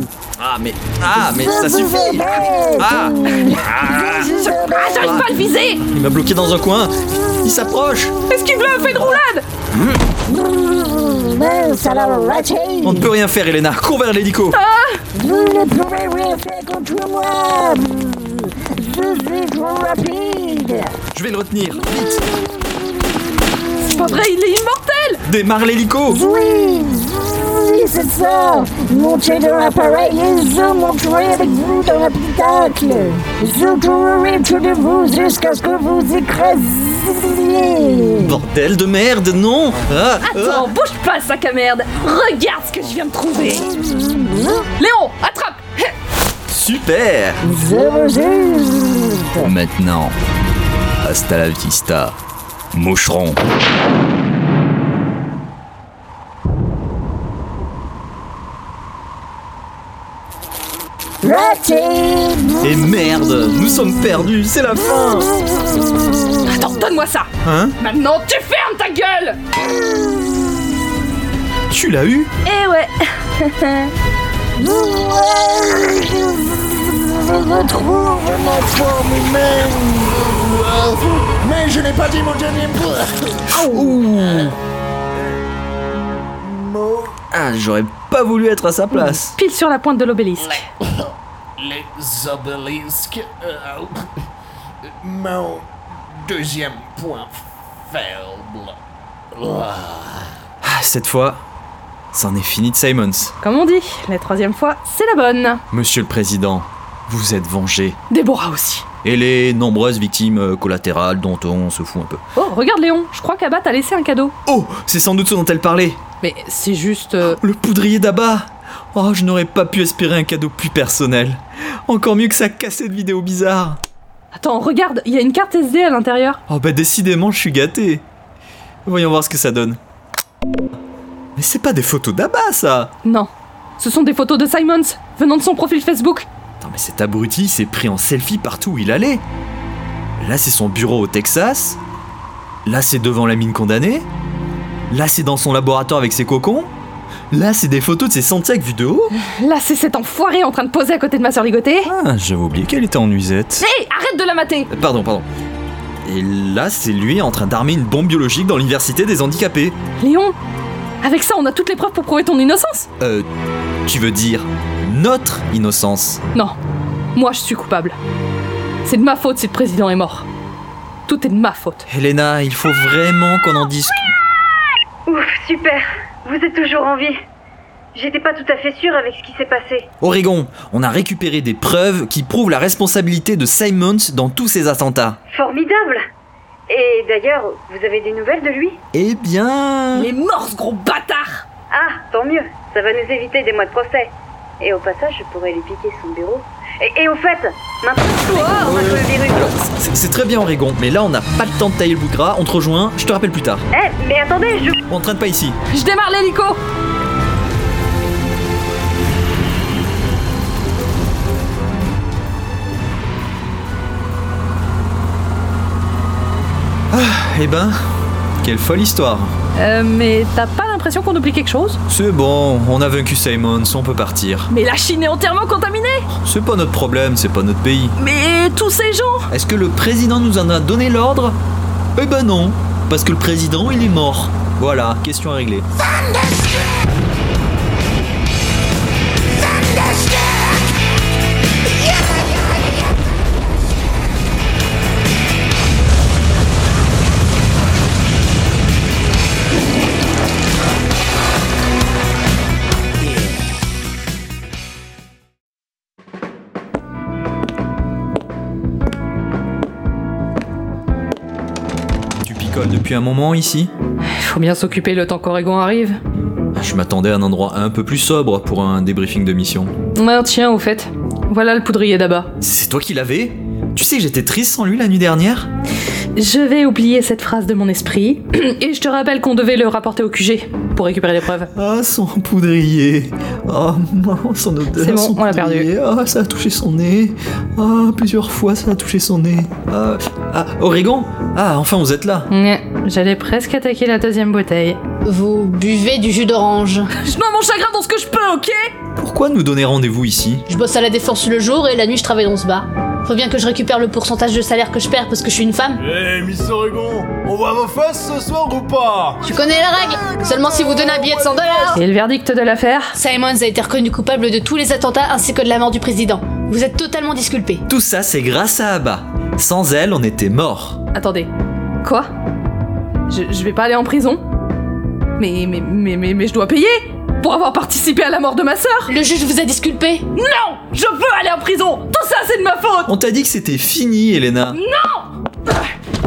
Ah mais... Ah mais ça Vous suffit aimez Ah Ah, j'arrive pas à le viser Il m'a bloqué dans un coin Il s'approche Esquive-le, fais une roulade Mince, alors raté On ne peut rien faire, Elena Cours vers l'hélico Vous ne pouvez rien faire contre moi Je suis trop rapide Je vais le retenir Vite C'est pas vrai, il est immortel Démarre l'hélico Oui, oui, c'est ça. Montez dans l'appareil et je monterai avec vous dans l'habitacle. Je courrai autour de vous jusqu'à ce que vous écrasiez. Bordel de merde, non Ah, Attends, bouge pas, sac à merde Regarde ce que je viens de trouver Léon, attrape ah, Super Je vous jure. Maintenant, hasta la vista, moucheron Raté. Et merde Nous sommes perdus, c'est la fin Attends, donne-moi ça Hein Maintenant, tu fermes ta gueule Tu l'as eu Eh ouais Je retrouve ma forme humaine. Mais je n'ai pas dit mon dernier mot. Ah, j'aurais pas voulu être à sa place. Pile sur la pointe de l'obélisque. Les obélisques. euh, mon deuxième point faible. Ah, Cette fois, c'en est fini de Simons. Comme on dit, la troisième fois, c'est la bonne. Monsieur le Président, vous êtes vengé. Déborah aussi. Et les nombreuses victimes euh, collatérales dont on se fout un peu. Oh, regarde Léon, je crois qu'Abba t'a laissé un cadeau. Oh, c'est sans doute ce dont elle parlait. Mais c'est juste... euh, Le poudrier d'abat Oh, je n'aurais pas pu espérer un cadeau plus personnel. Encore mieux que sa cassette vidéo bizarre. Attends, regarde, il y a une carte SD à l'intérieur. Oh bah décidément, je suis gâté. Voyons voir ce que ça donne. Mais c'est pas des photos d'abat ça Non, ce sont des photos de Simons, venant de son profil Facebook. Attends, mais cet abruti s'est pris en selfie partout où il allait. Là, c'est son bureau au Texas. Là, c'est devant la mine condamnée. Là, c'est dans son laboratoire avec ses cocons. Là, c'est des photos de ses Santiago vues de haut. Là, c'est cet enfoiré en train de poser à côté de ma sœur ligotée. Ah, j'avais oublié qu'elle était en nuisette. Hé, arrête de la mater Euh, Pardon, pardon. Et là, c'est lui en train d'armer une bombe biologique dans l'université des handicapés. Léon, avec ça, on a toutes les preuves pour prouver ton innocence Euh, tu veux dire notre innocence Non, moi je suis coupable. C'est de ma faute si le président est mort. Tout est de ma faute. Helena, il faut vraiment qu'on en discute. Ouf, super. Vous êtes toujours en vie. J'étais pas tout à fait sûre avec ce qui s'est passé. Oregon, on a récupéré des preuves qui prouvent la responsabilité de Simons dans tous ces attentats. Formidable. Et d'ailleurs, vous avez des nouvelles de lui Eh bien... Il est mort, ce gros bâtard Ah, tant mieux. Ça va nous éviter des mois de procès. Et au passage, je pourrais lui piquer son bureau. Et, et au fait, maintenant, c'est pour combattre le virus. C'est- C'est très bien Oregon, mais là on n'a pas le temps de tailler le bout gras, on te rejoint, je te rappelle plus tard. Eh, mais attendez, je... On traîne pas ici. Je démarre l'hélico Eh ben, quelle folle histoire. Euh, mais t'as pas l'impression qu'on oublie quelque chose C'est bon, on a vaincu Simons, on peut partir. Mais la Chine est entièrement contaminée C'est pas notre problème, c'est pas notre pays. Mais tous ces gens Est-ce que le président nous en a donné l'ordre Eh ben non, parce que le président il est mort. Voilà, question à régler. Tu picoles depuis un moment ici Faut bien s'occuper le temps qu'Oregon arrive. Ah, Je m'attendais à un endroit un peu plus sobre pour un débriefing de mission. Ah, tiens, au fait, voilà le poudrier d'abat. C'est toi qui l'avais Tu sais que j'étais triste sans lui la nuit dernière Je vais oublier cette phrase de mon esprit, et je te rappelle qu'on devait le rapporter au QG pour récupérer les preuves. Ah, son poudrier Oh, non, son odeur C'est bon, son on l'a perdu. poudrier. Ah, ça a touché son nez Ah, plusieurs fois ça a touché son nez Ah, ah, Oregon Ah, enfin vous êtes là Ouais, J'allais presque attaquer la deuxième bouteille. Vous buvez du jus d'orange. Je mets mon chagrin dans ce que je peux, ok Pourquoi nous donner rendez-vous ici Je bosse à la défense le jour et la nuit je travaille dans ce bar. Faut bien que je récupère le pourcentage de salaire que je perds parce que je suis une femme. Eh, Miss Oregon, on voit vos faces ce soir ou pas Tu connais la règle Seulement si vous donnez un billet de 100 dollars Et Ah. le verdict de l'affaire Simons a été reconnu coupable de tous les attentats ainsi que de la mort du président. Vous êtes totalement disculpé. Tout ça c'est grâce à Abba. Sans elle, on était morts. Attendez, quoi je, je vais pas aller en prison mais, mais, mais, mais, mais je dois payer Pour avoir participé à la mort de ma sœur Le juge vous a disculpé Non Je veux aller en prison Tout ça, c'est de ma faute On t'a dit que c'était fini, Elena. Non